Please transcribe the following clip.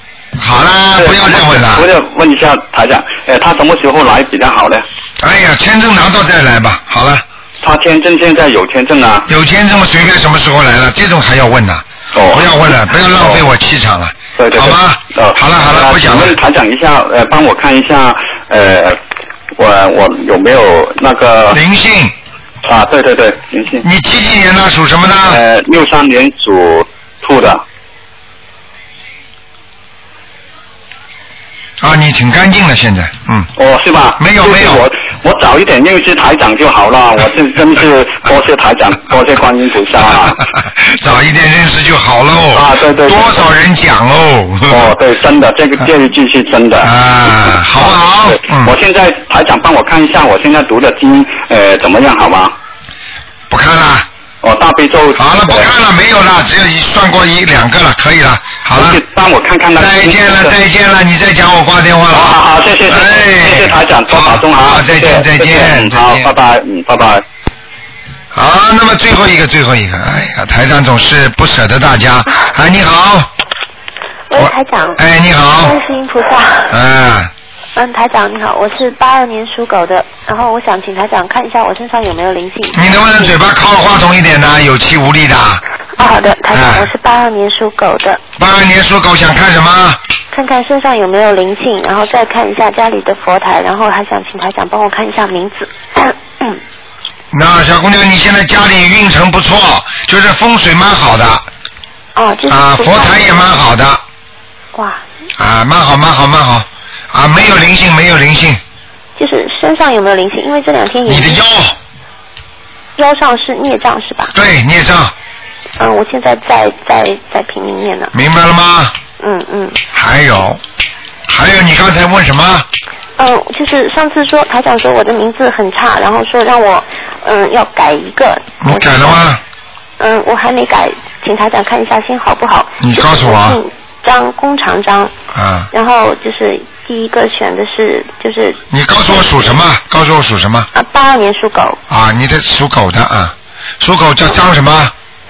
好啦，不要这样问了。我就问一下台长，呃，他什么时候来比较好呢？ 哎呀，签证拿到再来吧。好了，他签证现在有签证啊？有签证随便什么时候来了，这种还要问呢？哦不要问了，不要浪费我气场了。对对对。好吧。呃，好了好了，我想问台长一下，呃，帮我看一下，呃，我我有没有那个灵性？啊，对对对，灵性。你几几年的？属什么的？呃，六三年属兔的。啊，你挺干净的现在，嗯。哦，是吧？没有就是没有我我早一点认识台长就好了。我是真是多谢 台长，多谢观音菩萨啊。早一点认识就好喽。啊，对对。多少人讲哦？哦， 对，真的，这个这一句是真的。啊，好不好？我现在台长帮我看一下，我现在读的经呃怎么样，好吗？不看了。哦，大悲咒。好了，不看了，没有了，只有一算过一两个了，可以了。好了，帮我看看那个再见了，再见了，你再讲我挂电话了。好好，谢谢，谢谢台长，多保重啊！哎再见谢再谢见嗯好，拜拜，嗯，拜拜。好，那么最后一个，最后一个，哎呀，台长总是不舍得大家。哎，你好，喂，台长。哎，你好。观世音菩萨。哎，嗯，台长你好，我是八二年属狗的，然后我想请台长看一下我身上有没有灵性。你能不能嘴巴靠话筒一点呢？有气无力的。啊，好的，台哎长，我是八二年属狗的，八二年属狗，想看什么？看看身上有没有灵性，然后再看一下家里的佛台，然后还想请台长帮我看一下名字。 那小姑娘，你现在家里运程不错，就是风水蛮好的。啊，就是 啊，佛台也蛮好的。哇。啊，蛮好，蛮好，蛮好。啊，没有灵性，没有灵性。就是身上有没有灵性？因为这两天也你的腰腰上是孽障是吧？对，孽障，嗯，我现在在在在拼命念呢。明白了吗？嗯嗯还有，还有，你刚才问什么？嗯，就是上次说台长说我的名字很差，然后说让我嗯要改一个。你改了吗？嗯，我还没改，请台长看一下先好不好？你告诉我啊姓张，弓长张，啊，然后就是第一个选的是就是你告诉我属什么？告诉我属什么？啊八二年属狗，啊，你的属狗的啊，属狗叫张什么？